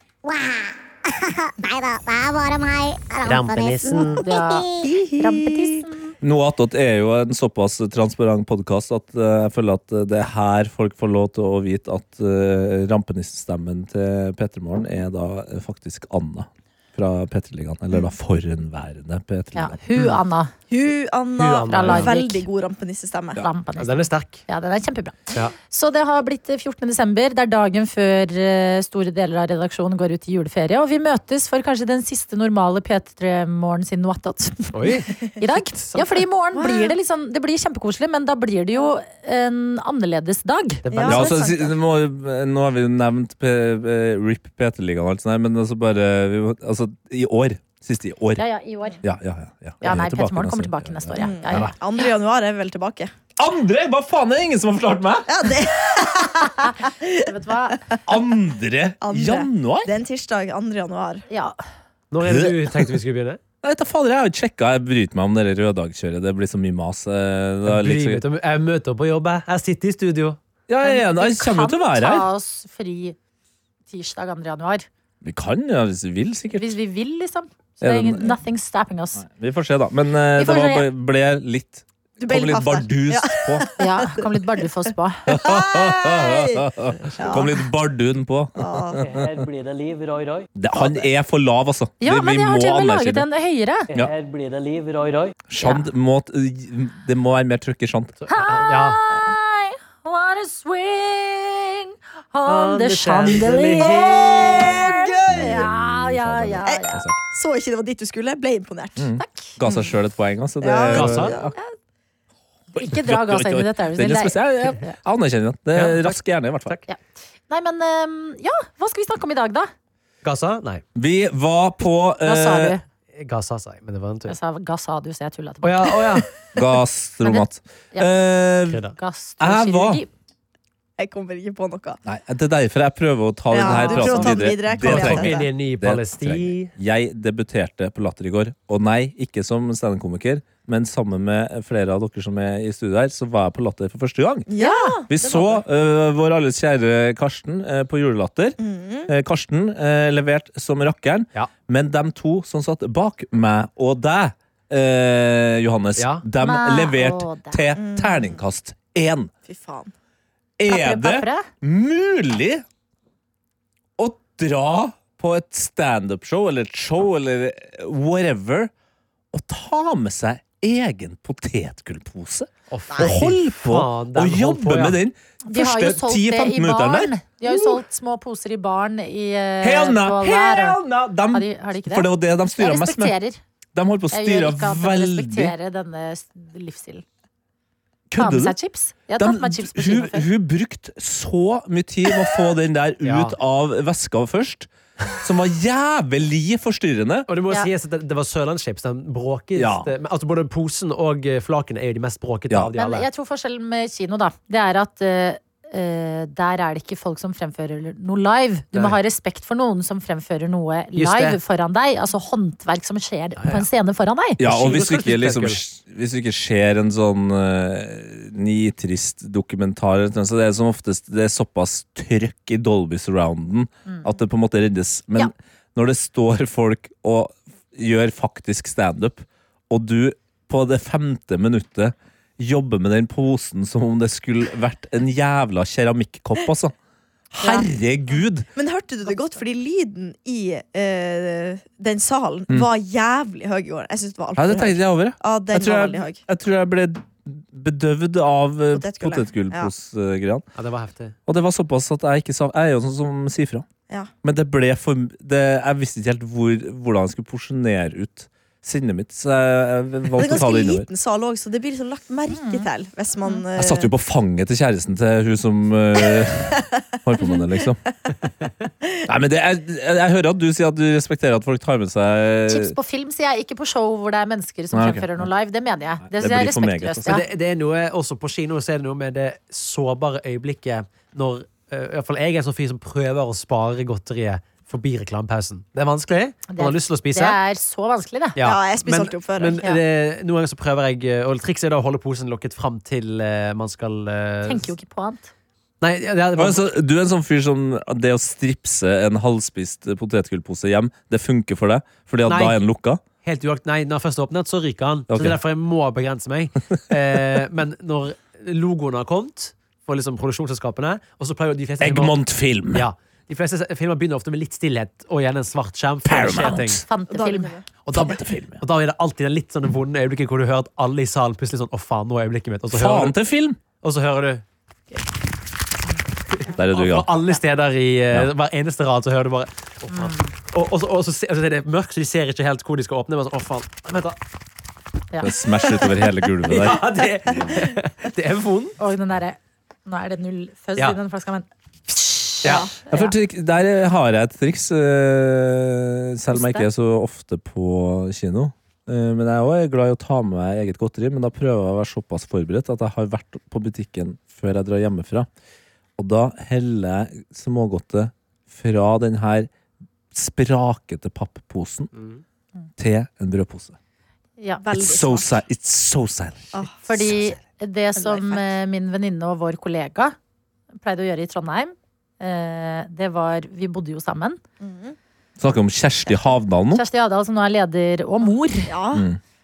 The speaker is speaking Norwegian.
Nei da, det er bare meg. Rampenissen. ja. Rampetissen. Noe attåt er jo en såpass transparent podkast at eh, jeg føler at eh, det er her folk får lov til å vite at uh, rampenissestemmen til P3morgen er da eh, faktisk Anna fra P3-ligaen. Eller da forhenværende Ja. P3-ligaen. Hu, Anna. Hun Anna, Hun, Anna, Fra Larvik. veldig god rampenissestemme. Ja, Rampenissen. den er sterk. Ja, den er kjempebra. Ja. Så det har blitt eh, 14. desember. Det er dagen før eh, store deler av redaksjonen går ut i juleferie. Og vi møtes for kanskje den siste normale P3-morgen sin Noatot Oi. i dag. Ja, fordi i morgen blir det litt sånn Det blir kjempekoselig, men da blir det jo en annerledes dag. Det er Ja, veldig Ja. det er altså, sant, si- det. det må, nå har vi jo nevnt P, eh, RIP P3-ligaen og alt sånt, her, men altså bare vi må, Altså, i år. Siste i år. Ja, ja, i år. Ja, ja, ja. ja. Ja, Vi er nei, tilbake P3morgen kommer neste- tilbake neste år, ja. ja, ja. 2. januar er vi vel tilbake. Andre! Hva faen er det ingen som har forklart meg?! Ja, det, Vet du hva? Andre, Andre. januar?! det er en tirsdag 2. januar. Ja. Når er det du tenkte vi skulle begynne? Jeg, vet da fader, jeg har jo sjekka. Jeg bryter meg om det røddagkjøret. Det blir så mye mas. eh, Det er litt Bry meg så... til- Jeg møter opp på jobb. jeg. Jeg sitter i studio. Ja, jeg, er enig. jeg kommer jo til å være Vi kan her. ta oss fri tirsdag 2. januar. Vi kan, ja, hvis vi vil, sikkert. Hvis vi vil, liksom. Så det Er er det- ingen, nothing stopping us. Vi får se, da. Men Vi eh, det får var, se. ble- ble litt Du ble Kom litt litt halvt der. bardus Ja. på. Ja, kom litt Bardufoss på. Hei! Ja. Kom litt bardun på. Ja. Her blir det liv, roi, roi. Det, han er for lav, altså. Ja, det, men jeg har til og med laget en høyere. Ja. Her blir det liv, roi, roi. Shant må, eh, det må være mer trykk i Shant. Ja. I wanna swing on the chandelier. chandelier. Ja, ja, ja. ja. Så ikke det var dit du skulle. Ble imponert. Ga seg sjøl et poeng, altså. Mm. Det, Ja. Ga seg? Ikke dra Gaza inn i dette, er du Den snill. er Nei. spesiell. Jeg, jeg anerkjenner den. Det er Ja, takk. rask hjerne, i hvert fall. Nei, men ehm, ja, hva skal vi snakke om i dag, da? Gaza? Nei. Vi var på Hva sa eh, du? Gaza, sa jeg. Men det var en tur. Jeg sa Gaza, du, så jeg tulla Å tilbake. ja, å ja. Gastromat. Ja. Eh, Krydder. Gastrokirurgi. Jeg kommer ikke på noe. nei, det er derfor jeg prøver å ta Ja, denne du praten prøver å ta den videre. Det Kom igjen. Kom trenger jeg. inn i en ny Det Palesti. trenger jeg. Jeg debuterte på Latter i går. Og nei, ikke som standup-komiker, men sammen med flere av dere som er i studio her, så var jeg på Latter for første gang. Ja! Vi så eh, vår alles kjære Karsten eh, på Julelatter. Mhm. Eh, Karsten eh, levert som rakkeren, Ja. men de to som satt bak meg og deg, eh, Johannes, Ja. de Meg leverte og deg. Mhm. til terningkast én. Fy faen. Papre, Er det papre. mulig å dra på et standup-show eller et show eller eh, whatever og ta med seg egen potetgullpose? Å, Og holde på faen, den og jobbe holdt på, ja. med den De har jo første solgt 10-15 det i barn. minuttene. De har jo solgt små poser i baren i eh, Hell no! på Lærdal. Hell no! Dem- Har de- har de ikke det? For det var det de Jeg styra mest med. respekterer. De holdt på å Jeg gjør ikke styre annet enn å veldig respektere denne s- livsstilen. Ta med Kødder du? seg chips. Jeg har De, tatt med meg chips på hun, kino før. hun brukte så mye tid med å få den der Ja. ut av veska først, som var jævlig forstyrrende. Og det må Ja. sies at det, det var Sørlandschips. Den bråkeste Ja. men Altså Både posen og eh, flaken er jo de mest bråkete Ja. av de Men alle. jeg tror forskjellen med kino, da, det er at eh, eh, der er det ikke folk som fremfører noe live. Du Nei. må ha respekt for noen som fremfører noe Just live det. foran deg. Altså håndverk som skjer på en scene foran deg. Ja, og Skive hvis du skal ikke, spille liksom, spøkel. hvis du ikke ser en sånn eh, nitrist dokumentar, eller noe sånt, så det er som oftest det er såpass trøkk i Dolby Surrounden at det på en måte reddes. Men Ja. når det står folk og gjør faktisk standup, og du på det femte minuttet jobber med den posen som om det skulle vært en jævla keramikkopp, altså. Herregud! Men hørte du det godt? Fordi lyden i eh, den salen var jævlig høy i år. Jeg syns det var Nei, Mm. det altfor høy. tenkte jeg over. Ja, Jeg den tror var veldig jeg, høy. jeg tror jeg ble bedøvd av eh, Potetgullet. potetgullpose-greia. Ja, det var heftig. Og det var såpass at jeg ikke sa Jeg er jo sånn som sier fra. Ja. Men det ble for det, Jeg visste ikke helt hvor, hvordan jeg skulle porsjonere ut sinnet mitt, så jeg, jeg Det er en valgte å ta ganske det innover. liten sal òg, så det blir liksom lagt merke til hvis man eh, Mm. Jeg satt jo på fanget til kjæresten til hun som eh, holdt på med det, liksom. Nei, men det, jeg, jeg, jeg hører at du sier at du respekterer at folk tar med Tips seg på film, sier jeg. Ikke på show hvor det er mennesker som eh, Nei, ok. fremfører noe live. Det mener jeg. Det, det synes jeg er blir for meget, respektløst. altså. Ja. Men det, det er noe, også på kino så er det noe med det sårbare øyeblikket når eh, i hvert fall jeg er en sånn fyr som prøver å spare godteriet forbi reklamepausen. Det er vanskelig. Man har lyst til å Det spise. er så vanskelig, det. Ja, jeg spiser alltid opp før, Men ja. det, noen ganger så prøver jeg eh, Og trikset er da å holde posen lukket fram til eh, man skal eh, Tenker jo ikke på annet. Nei, ja, det er, Og altså, du er en sånn fyr som Det å stripse en halvspist potetgullpose hjem, det funker for deg? Fordi at Nei. da er den lukka? helt uakt, nei, når jeg først åpnet, så ryker han. Så Ok. det er derfor jeg må begrense meg. Eh, men når logoen har kommet for liksom produksjonsselskapene Og så pleier jo de fleste filmer- Egmont film! ja, De fleste se- filmer begynner ofte med litt stillhet og gjerne en svart skjerm. før det skjer Paramount. ting. Fantefilm. Og da, og da er det alltid det litt sånne vonde øyeblikket hvor du hører at alle i salen plutselig sånn Å, faen, nå er øyeblikket mitt. Og så hører Faen du, til film! og så hører du Der er du i gang. Fra alle steder i eh, hver eneste rad så hører du bare Å, faen. Og, og, så, og så, se- altså, det er mørkt, så de ser ikke helt hvor de skal åpne. Men så, å, faen. Vent, da. Ja. Det smasher utover hele gulvet der. Ja, det, det er vondt. Og den derre Nå er det null fuzz Ja. i den flaska, men Ja. Ja, for trik- der har jeg et triks, eh, selv om jeg ikke er så ofte på kino. Eh, Men jeg er også glad i å ta med meg eget godteri, men da prøver jeg å være såpass forberedt at jeg har vært på butikken før jeg drar hjemmefra. Og da heller jeg smågodtet fra den her sprakete pappposen til en brødpose. ja. Veldig It's so, smart. sa- it's so selfish. Ah, Fordi det som Life eh, min venninne og vår kollega pleide å gjøre i Trondheim, eh, det var Vi bodde jo sammen. Snakker om Kjersti Havdal Hm? nå. Kjersti Adal, som nå er leder og mor, ja. Mm.